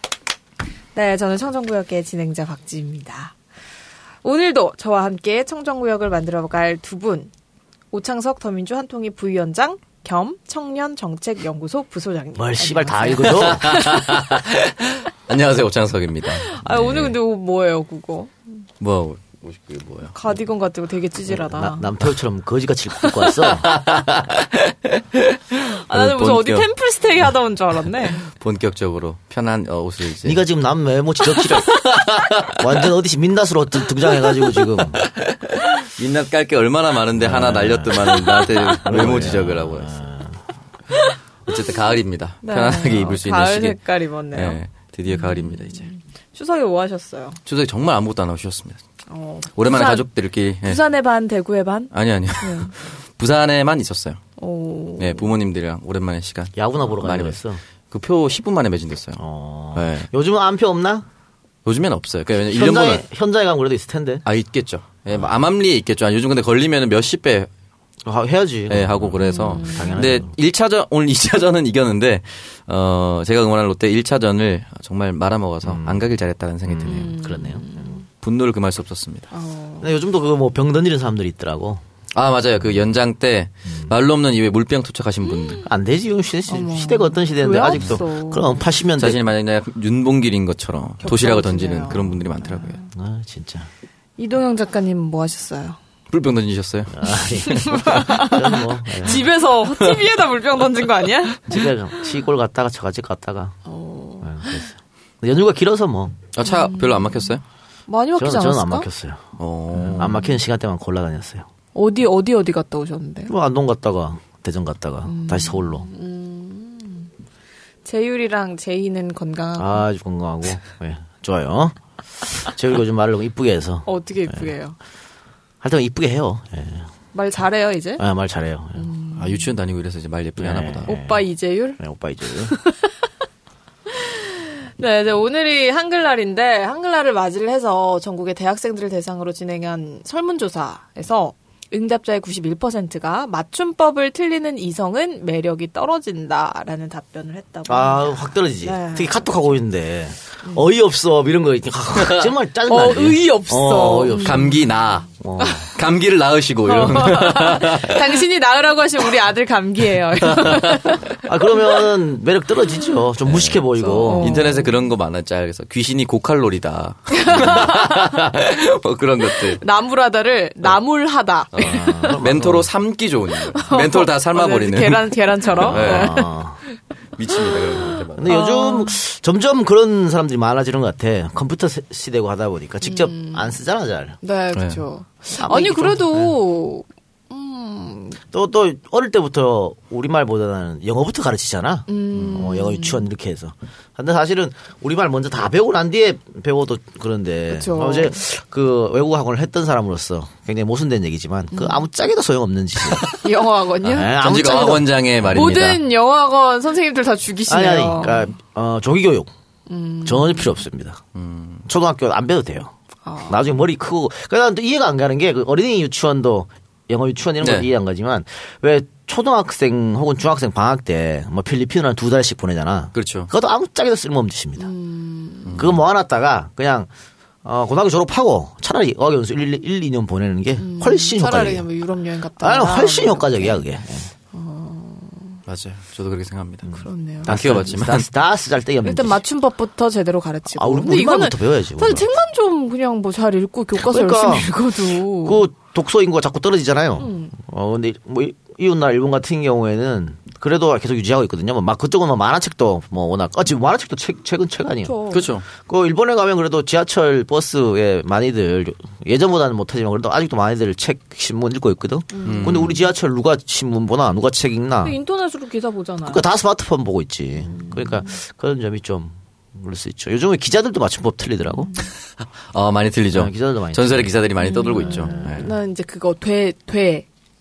네, 저는 청정구역의 진행자 박지입니다. 오늘도 저와 함께 청정구역을 만들어갈 두 분, 오창석 더민주 한통이 부위원장 겸 청년정책연구소 부소장님. 뭘 씨발 다 읽어줘? 안녕하세요 오창석입니다. 네. 아, 네. 오늘 근데 뭐예요, 그거? 뭐 59일 뭐야? 가디건 같은 거 되게 찌질하다. 네, 나- 남태우처럼 거지같이 입고 왔어. 아, 나는 무슨 어디 본격. 템플스테이 하다 온 줄 알았네. 본격적으로 편한 어, 옷을 이제 네가 지금 남 외모 지적질을 완전 어디시 민낯으로 등- 등장해가지고 지금 민낯 깔게 얼마나 많은데 아. 하나 날렸더만 나한테 외모 지적을 하고 있어. 아. 어쨌든 가을입니다. 네. 편안하게 입을 수 있는 가을 시기. 색깔 입었네요. 음. 네, 드디어 가을입니다 이제. 추석에 뭐 하셨어요? 추석에 정말 아무것도 안 하셨습니다. 어, 오랜만에 부산- 가족들끼리. 예. 부산의 네. 반, 대구의 반? 아니 아니요. 부산에만 있었어요. 오. 네, 부모님들이랑 오랜만에 시간. 야구나 보러 많이 가려고 했어. 그 표 10분 만에 매진됐어요. 어. 네. 요즘은 안표 없나? 요즘엔 없어요. 그러니까 왜냐면 1년 현장에 보면 현장에 가면 그래도 있을 텐데. 아 있겠죠. 예, 뭐 암암리에 있겠죠. 아니, 요즘 근데 걸리면 몇십 배 아, 해야지. 예, 하고 그래서. 당연하죠. 근데 1차전 오늘 2차전은 이기었는데 어 제가 응원하는 롯데 1차전을 정말 말아먹어서 음. 안 가길 잘했다는 생각이 드네요. 그렇네요. 분노를 금할 수 없었습니다. 근데 요즘도 그거 뭐 병 던지는 사람들이 있더라고. 아 맞아요. 그 연장 때 음. 말로 없는 이외 물병 투척하신 분들. 안 되지. 이건 시, 대가 어떤 시대인데 왜 아직도. 없어? 그럼 80년대. 자신이 만약에 윤봉길인 것처럼 도시락을 던지는 겹쳐지네요. 그런 분들이 많더라고요. 아, 진짜. 이동영 작가님 뭐 하셨어요? 물병 던지셨어요? 아니. 그건 뭐. 예. 집에서 TV에다 물병 던진 거 아니야? 집에 가- 시골 갔다가 저가집 갔다가. 예, 그랬어요. 근데 연휴가 길어서 뭐. 아, 차 별로 안 막혔어요? 음. 많이 막히지 저는, 저는 않았을까? 안 막혔어요. 어. 안 막히는 시간대만 골라 다녔어요. 어디 어디 어디 갔다 오셨는데? 뭐 안동 갔다가 대전 갔다가 음. 다시 서울로. 재율이랑 제이는 건강하고 아주 건강하고. 예, 좋아요. 제가 요즘 말을 너무 이쁘게 해서. 어떻게 이쁘게 해요? 하여튼 이쁘게 해요. 예. 말 잘해요 이제? 아, 말 잘해요. 예. 음. 아, 유치원 다니고 이래서 이제 말 예쁘게 네. 하나 보다. 오빠 이재율? 네, 오빠 이제. 네, 이제 오늘이 한글날인데 한글날을 맞이를 해서 전국의 대학생들을 대상으로 진행한 설문조사에서 응답자의 91%가 맞춤법을 틀리는 이성은 매력이 떨어진다라는 답변을 했다고 아, 합니다. 확 떨어지지. 네. 음. 특히 카톡하고 있는데. 어이없어. 이런 거. 이렇게 하, 정말 짜증나지. 어, 의없어. 어, 어이없어. 감기 나. 어. 감기를 나으시고 이런. 당신이 낳으라고 하신 우리 아들 감기예요. 아, 그러면 매력 떨어지죠. 네, 좀 무식해 그렇죠. 보이고. 인터넷에 그런 거 많았죠. 그래서 귀신이 고칼로리다. 뭐 그런 것들. 아, 나물하다를 네. 나물하다. 어. 멘토로 삶기 좋은 일. 멘토를 다 삶아버리는. 계란 계란처럼. 네. 아. 미칩니다. 그런 것들 많아요. 근데 요즘 점점 그런 사람들이 많아지는 것 같아. 컴퓨터 세- 시대고 하다 보니까 직접 안 쓰잖아, 잘. 네, 그렇죠. 아마 아니 이게 좀- 그래도 음, 또, 또, 어릴 때부터 우리말보다는 영어부터 가르치잖아. 어, 영어 유치원 이렇게 해서. 근데 사실은 우리말 먼저 다 배우고 난 뒤에 배워도 그런데. 그쵸. 어제 그 외국어 학원을 했던 사람으로서 굉장히 모순된 얘기지만 그 아무 짝에도 소용없는 짓이야. 영어학원요? 에, 네. 아무 전지가 짝에도. 학원장의 말입니다. 모든 영어학원 선생님들 다 아니, 죽이시네요. 음. 아니, 그러니까, 어, 조기교육. 전혀 필요 없습니다. 음. 초등학교 안 배도 돼요. 아. 나중에 머리 크고. 그러니까 난또 이해가 안 가는 게그 어린이 유치원도 영어 유치원 이런 건 네. 이해 안 가지만 왜 초등학생 혹은 중학생 방학 때 뭐 필리핀으로 두 달씩 보내잖아. 그렇죠. 그것도 아무 짝에도 쓸모없는 짓입니다. 음. 그거 모아놨다가 그냥 어, 고등학교 졸업하고 차라리 어학연수 1, 1, 2년 보내는 게 훨씬 음, 차라리 네. 효과적이야. 그냥 뭐 유럽 여행 갔다. 아니, 오나. 훨씬 효과적이야, 그게. 네. 맞아요. 저도 그렇게 생각합니다. 그렇네요. 안 키워봤지만. 다 쓰잘데기 없는 일단 짓이야. 맞춤법부터 제대로 가르치고. 아, 우리 근데 우리말부터 이거는 배워야지, 사실 우리말. 책만 좀 그냥 뭐 잘 읽고 교과서 그러니까. 열심히 읽어도. 그 독서 인구가 자꾸 떨어지잖아요. 어 근데 뭐 이- 이웃나라 일본 같은 경우에는 그래도 계속 유지하고 있거든요. 막 그쪽은 뭐 만화책도 뭐 워낙 아 지금 만화책도 책 최근 책 아니에요. 그렇죠. 그렇죠. 그 일본에 가면 그래도 지하철 버스에 많이들 예전보다는 못하지만 그래도 아직도 많이들 책 신문 읽고 있거든. 근데 우리 지하철 누가 신문 보나 누가 책 음. 읽나? 그 근데 인터넷으로 기사 보잖아요. 음. 그러니까 다 스마트폰 보고 있지. 그러니까 그런 점이 좀 물을 수 있죠. 요즘은 기자들도 맞춤법 틀리더라고. 어, 많이 틀리죠. 네, 기사들도 많이 전설의 기사들이 많이 떠들고 있죠. 네. 난 이제 그거 돼, 돼.